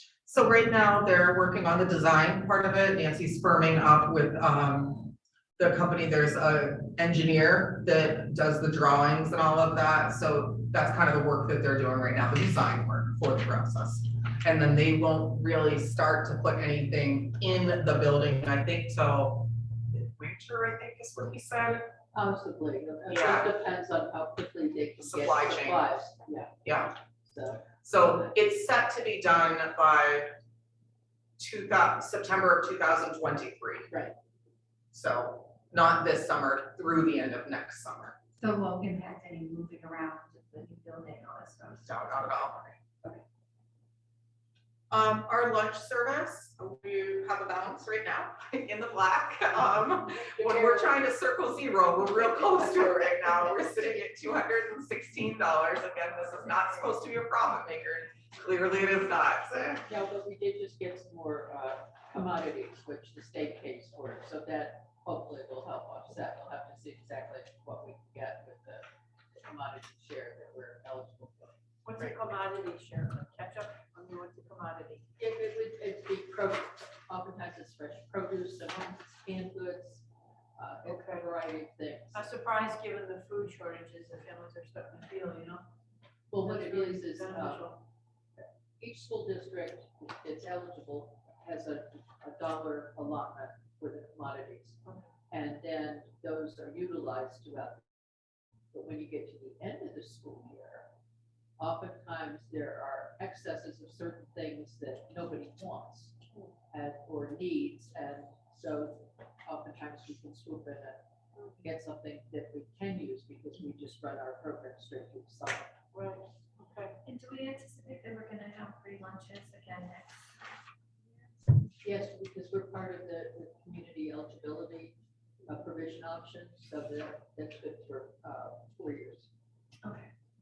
So right now, they're working on the design part of it. Nancy's firming up with um the company. There's a engineer that does the drawings and all of that. So that's kind of the work that they're doing right now, the design work for the process. And then they won't really start to put anything in the building, I think, till winter, I think is what he said. Possibly, it all Yeah. depends on how quickly they can get Supply chain. supplies. Yeah, Yeah, so, So it's set to be done by two thou- September of two thousand twenty-three. Right. So not this summer, through the end of next summer. So it won't impact any moving around, just the new building, all that stuff. No, not at all. Um, our lunch service, we have a balance right now in the black. Um, when we're trying to circle zero, we're real close to it right now. We're sitting at two hundred and sixteen dollars. Again, this is not supposed to be a profit maker. Clearly it is not. No, but we did just get some more uh, commodities, which the state pays for, so that hopefully will help offset. We'll have to see exactly what we can get with the the commodity share that we're eligible for. what's a commodity share? Catch up on the what's a commodity? It it would, it'd be uh, pro, oftentimes it's fresh produce, sometimes it's canned goods, uh, a variety of I'm things. surprised given the food shortages that families are starting to feel, you know? Well, what it is, is uh, Beneficial. each school district that's eligible has a, a dollar allotment for the commodities. And then those are utilized throughout. But when you get to the end of the school year, oftentimes there are excesses of certain things that nobody wants and, or needs. And so oftentimes we can swoop in and get something that we can use because we just run our program straight through the summer. Right, okay. And do we anticipate that we're gonna have free lunches again next? Yes, because we're part of the, the community eligibility uh, provision option, so that, that's good for, uh, four years. Okay.